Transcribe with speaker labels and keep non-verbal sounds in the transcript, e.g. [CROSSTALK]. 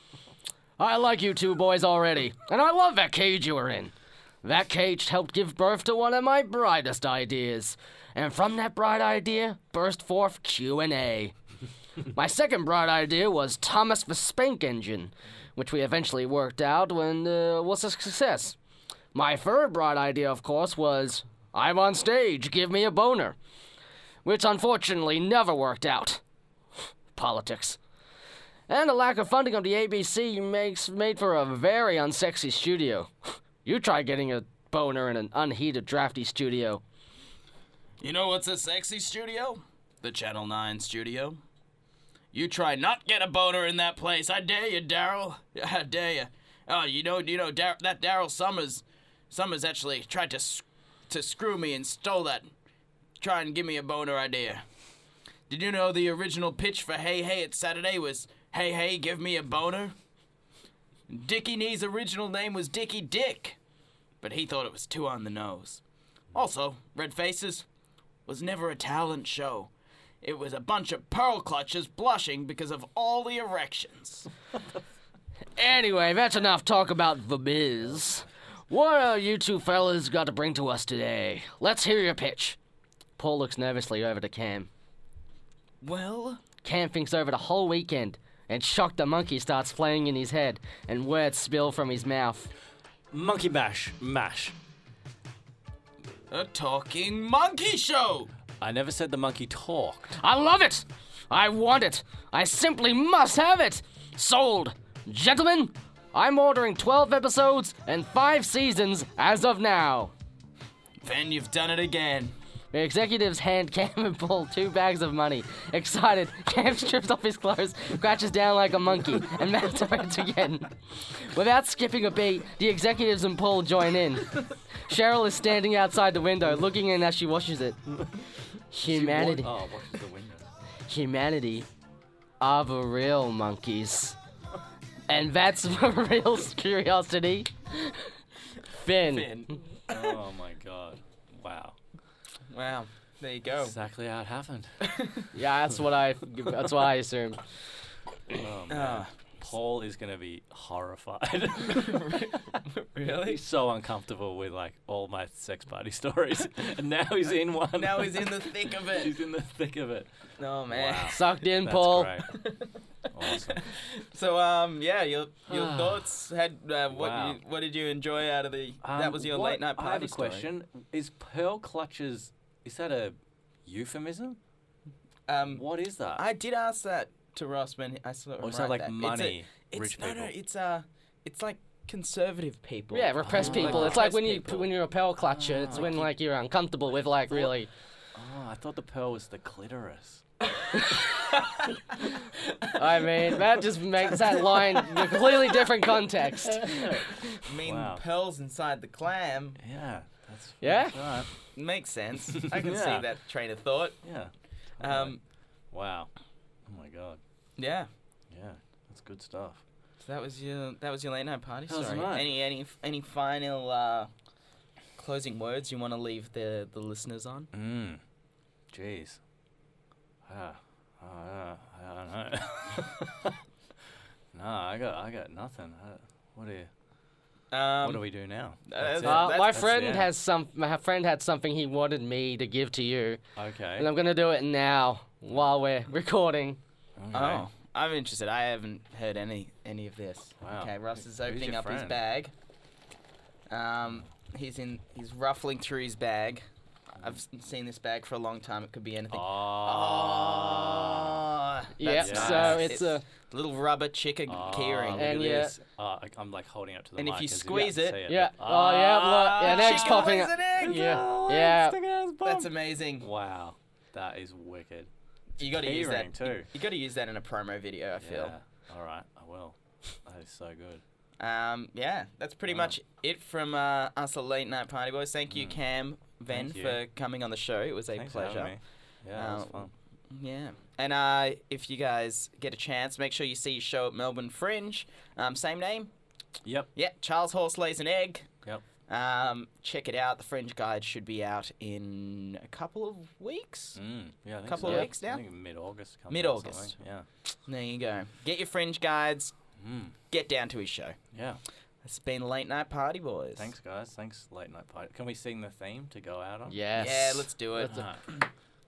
Speaker 1: I like you two boys already, and I love that cage you were in. That cage helped give birth to one of my brightest ideas, and from that bright idea burst forth Q&A. [LAUGHS] my second bright idea was Thomas the Spank Engine, which we eventually worked out and uh, was a success. My third bright idea, of course, was I'm on stage, give me a boner, which unfortunately never worked out. [LAUGHS] Politics and a lack of funding of the ABC makes made for a very unsexy studio. You try getting a boner in an unheated, drafty studio.
Speaker 2: You know what's a sexy studio? The Channel 9 studio. You try not get a boner in that place. I dare you, Daryl. [LAUGHS] I dare you. Oh, you know, you know, Dar- that Daryl Summers, Summers actually tried to s- to screw me and stole that. Try and give me a boner idea. Did you know the original pitch for Hey Hey It's Saturday was Hey Hey Give Me a Boner? Dickie Knee's original name was Dickie Dick, but he thought it was too on the nose. Also, Red Faces, was never a talent show. It was a bunch of pearl clutches blushing because of all the erections.
Speaker 1: Anyway, that's enough talk about the biz. What are you two fellas got to bring to us today? Let's hear your pitch. Paul looks nervously over to Cam.
Speaker 2: Well,
Speaker 1: Cam thinks over the whole weekend, and shocked the monkey starts playing in his head, and words spill from his mouth.
Speaker 3: Monkey mash, mash.
Speaker 2: a talking monkey show!
Speaker 3: I never said the monkey talked.
Speaker 1: I love it. I want it. I simply must have it. Sold. Gentlemen, I'm ordering 12 episodes and 5 seasons as of now.
Speaker 2: Then you've done it again.
Speaker 1: The executives hand Cam and Paul two bags of money. Excited, Cam strips off his clothes, crouches down like a monkey, and [LAUGHS] masturbates again. Without skipping a beat, the executives and Paul join in. Cheryl is standing outside the window, looking in as she washes it. Humanity.
Speaker 3: Oh, what's the window?
Speaker 1: humanity are the real monkeys. And that's [LAUGHS] the real curiosity. Finn.
Speaker 3: oh my god. Wow.
Speaker 2: Wow. There you go.
Speaker 3: Exactly how it happened.
Speaker 1: Yeah, that's what I. That's what I assumed.
Speaker 3: Oh, man.
Speaker 2: Ah,
Speaker 3: Paul is gonna be horrified.
Speaker 2: [LAUGHS] really?
Speaker 3: he's so uncomfortable with like all my sex party stories, and now he's in one.
Speaker 2: Now he's in the thick of it.
Speaker 3: [LAUGHS]
Speaker 2: [LAUGHS]
Speaker 3: he's in the thick of it.
Speaker 2: Oh man.
Speaker 3: Wow.
Speaker 1: Sucked in,
Speaker 3: That's
Speaker 1: Paul.
Speaker 3: great. Awesome.
Speaker 2: So um, yeah, your your thoughts had uh, what
Speaker 3: Wow.
Speaker 2: you, what did you enjoy out of the? [LAUGHS]
Speaker 3: Um,
Speaker 2: that was your
Speaker 3: what-
Speaker 2: late night party
Speaker 3: I have a
Speaker 2: story.
Speaker 3: question. Is pearl clutches? Is that a euphemism?
Speaker 2: Um,
Speaker 3: What is that?
Speaker 2: I did ask that to Ross when I saw him.
Speaker 3: or is
Speaker 2: write
Speaker 3: that like
Speaker 2: that. It's a-
Speaker 3: money?
Speaker 2: It's,
Speaker 3: rich
Speaker 2: no,
Speaker 3: people.
Speaker 2: no, it's uh, it's like conservative people.
Speaker 1: Yeah, repressed people.
Speaker 2: Oh, Like
Speaker 1: it's like when
Speaker 2: repressed
Speaker 1: you
Speaker 2: people.
Speaker 1: when you're a pearl clutcher. it's when like you're uncomfortable with like really.
Speaker 3: oh, I thought the pearl was
Speaker 2: [LAUGHS]
Speaker 3: the clitoris.
Speaker 1: I mean, that just makes that line a completely different context.
Speaker 2: I mean,
Speaker 3: Wow.
Speaker 2: pearls inside the clam
Speaker 3: Yeah, that's
Speaker 1: Yeah?
Speaker 3: that's right.
Speaker 2: makes sense. I can
Speaker 3: Yeah.
Speaker 2: see that train of thought.
Speaker 3: Yeah.
Speaker 2: Um,
Speaker 3: Wow. Oh my god.
Speaker 2: yeah.
Speaker 3: Yeah, that's good stuff.
Speaker 2: So that was your that was your late night party
Speaker 3: That was
Speaker 2: story.
Speaker 3: mine.
Speaker 2: Any any any final uh, closing words you want to leave the the listeners on?
Speaker 3: Mm. Jeez. Ah, I don't know. [LAUGHS] I don't know. nah, I got, I got nothing. I, what do you,
Speaker 2: Um,
Speaker 3: what do we do now?
Speaker 2: that's-
Speaker 1: Uh, my
Speaker 2: that's-
Speaker 1: friend
Speaker 3: yeah.
Speaker 1: has some. My friend had something he wanted me to give to you,
Speaker 3: Okay.
Speaker 1: and I'm gonna do it now while we're recording.
Speaker 3: okay.
Speaker 2: Oh, I'm interested. I haven't heard any any of this.
Speaker 3: Wow.
Speaker 2: Okay, Russ is
Speaker 3: Who's your
Speaker 2: opening up his
Speaker 3: friend?
Speaker 2: bag. Um, he's in. He's ruffling through his bag. I've s- seen this bag for a long time. It could be anything.
Speaker 3: Oh.
Speaker 2: Ah,
Speaker 1: Yep.
Speaker 2: that's
Speaker 1: So
Speaker 2: nice.
Speaker 1: it's a
Speaker 2: little rubber chicken keyring.
Speaker 3: look
Speaker 1: And
Speaker 3: at
Speaker 1: yeah.
Speaker 3: this. Oh, I, I'm like holding up to the
Speaker 2: And if
Speaker 3: mic
Speaker 2: you
Speaker 3: 'cause
Speaker 2: squeeze it-
Speaker 3: can't see
Speaker 1: yeah.
Speaker 3: but-
Speaker 1: Oh yeah. Look,
Speaker 3: Ah,
Speaker 1: an egg's
Speaker 2: chicken
Speaker 1: popping
Speaker 2: lays
Speaker 1: up.
Speaker 2: an egg!
Speaker 1: Yeah.
Speaker 3: Oh,
Speaker 1: Yeah.
Speaker 3: stick it out his
Speaker 2: That's
Speaker 3: bum.
Speaker 2: amazing.
Speaker 3: Wow, that is wicked.
Speaker 2: You got to use that.
Speaker 3: Keyring too.
Speaker 2: You got to use that in a promo video. I feel.
Speaker 3: All right, I will. That is so good.
Speaker 2: Um, yeah, that's pretty
Speaker 3: Wow. Mm.
Speaker 2: much it from uh, us at Late Night Party Boys. Thank you, Cam Ven,
Speaker 3: Thank you.
Speaker 2: for coming on the show. It was a
Speaker 3: Thanks for having
Speaker 2: pleasure.
Speaker 3: me. Yeah, that was
Speaker 1: Um,
Speaker 2: Uh,
Speaker 3: fun.
Speaker 2: Yeah. And uh, if you guys get a chance, make sure you see your show at Melbourne Fringe. Um, same name.
Speaker 3: Yep.
Speaker 2: Yeah, Charles Horse Lays an Egg.
Speaker 3: Yep.
Speaker 2: Um, check it out. The Fringe Guide should be out in a couple of weeks.
Speaker 3: Mm, yeah, I think
Speaker 2: Couple
Speaker 3: so.
Speaker 2: of weeks
Speaker 3: I
Speaker 2: now?
Speaker 3: think mid-August. comes out
Speaker 2: Mid-August.
Speaker 3: something, Yeah.
Speaker 2: There you go. Get your Fringe Guides.
Speaker 3: Mm,
Speaker 2: Get down to his show.
Speaker 3: yeah.
Speaker 2: It's been Late Night Party Boys.
Speaker 3: Thanks, guys. Thanks, late night party. Can we sing the theme to go out on? Ah.
Speaker 1: Yes.
Speaker 2: Yeah, let's do it.
Speaker 1: Let's-
Speaker 3: Alright.